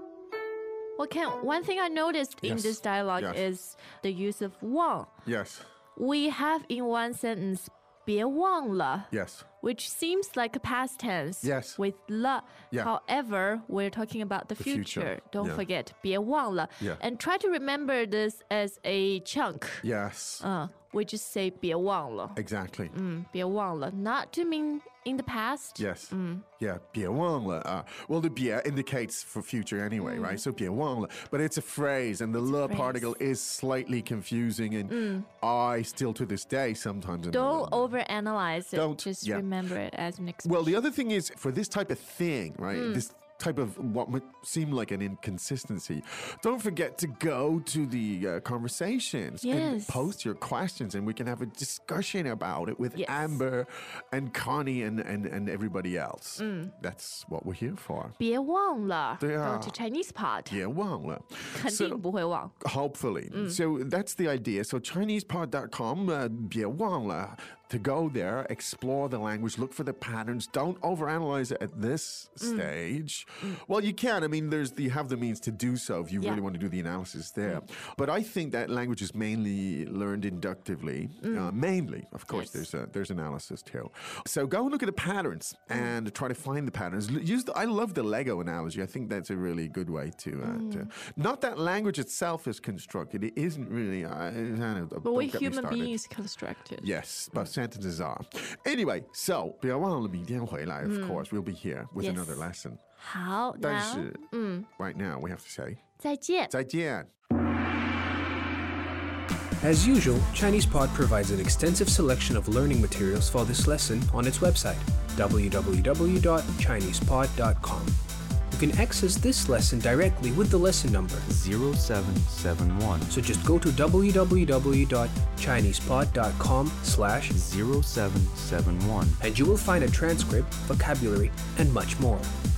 Okay, one thing I noticed in Yes. this dialogue Yes. is the use of 忘. Yes. We have in one sentence 别忘了, Yes. which seems like a past tense. Yes. With la. Yeah. However, we're talking about the, future. Don't Yeah. forget 别忘了. Yeah. And try to remember this as a chunk. Yes. Uh, Mm. we just say 别忘了. exactly. 嗯，别忘了，not to mean in the past。 Yes. Mm. Yeah, 别忘了. Uh, well, the 别 indicates for future anyway, right? So 别忘了. But it's a phrase, and the le Mm. phrase. Mm. particle is slightly confusing, and I still to this day sometimes. am- Don't overanalyze it. Don't, Just yeah. remember it as an experience. Well, the other thing is for this type of thing, right? Hmm. This type of what might seem like an inconsistency. Don't forget to go to the uh, conversations and Yes. post your questions, and we can have a discussion about it with Yes. Amber and Connie and, and, and everybody else. Hmm. That's what we're here for. 别忘了。对啊 Go to Chinese part. Yeah, well, uh, 肯定不会忘。 Hopefully. So that's the idea. So ChinesePod.com, uh, 别忘了 to go there, explore the language, look for the patterns. Don't overanalyze it at this stage. Well, you can. I mean, there's the, you have the means to do so if you Yeah. really want to do the analysis there. Mm. But I think that language is mainly learned inductively. Uh, mainly, of course, Mm. Yes. there's a, there's analysis too. So go and look at the patterns Mm. and try to find the patterns. L- Use the, I love the Lego analogy. I think that's a really good way to. Uh, to Mm. not that language itself is constructed. It isn't really. Uh, I don't know, But don't we get me human started. beings constructed. Yes, but sentences are. Anyway, so 不要忘了明天回来, of course, we'll be here with Mm. Yes. mm. another lesson. 好，那但是, right now, we have to say 再见。再见. As usual, ChinesePod provides an extensive selection of learning materials for this lesson on its website, www.chinesepod.com. You can access this lesson directly with the lesson number, 0771 so just go to www.chinesepod.com slash 0771 and you will find a transcript, vocabulary, and much more.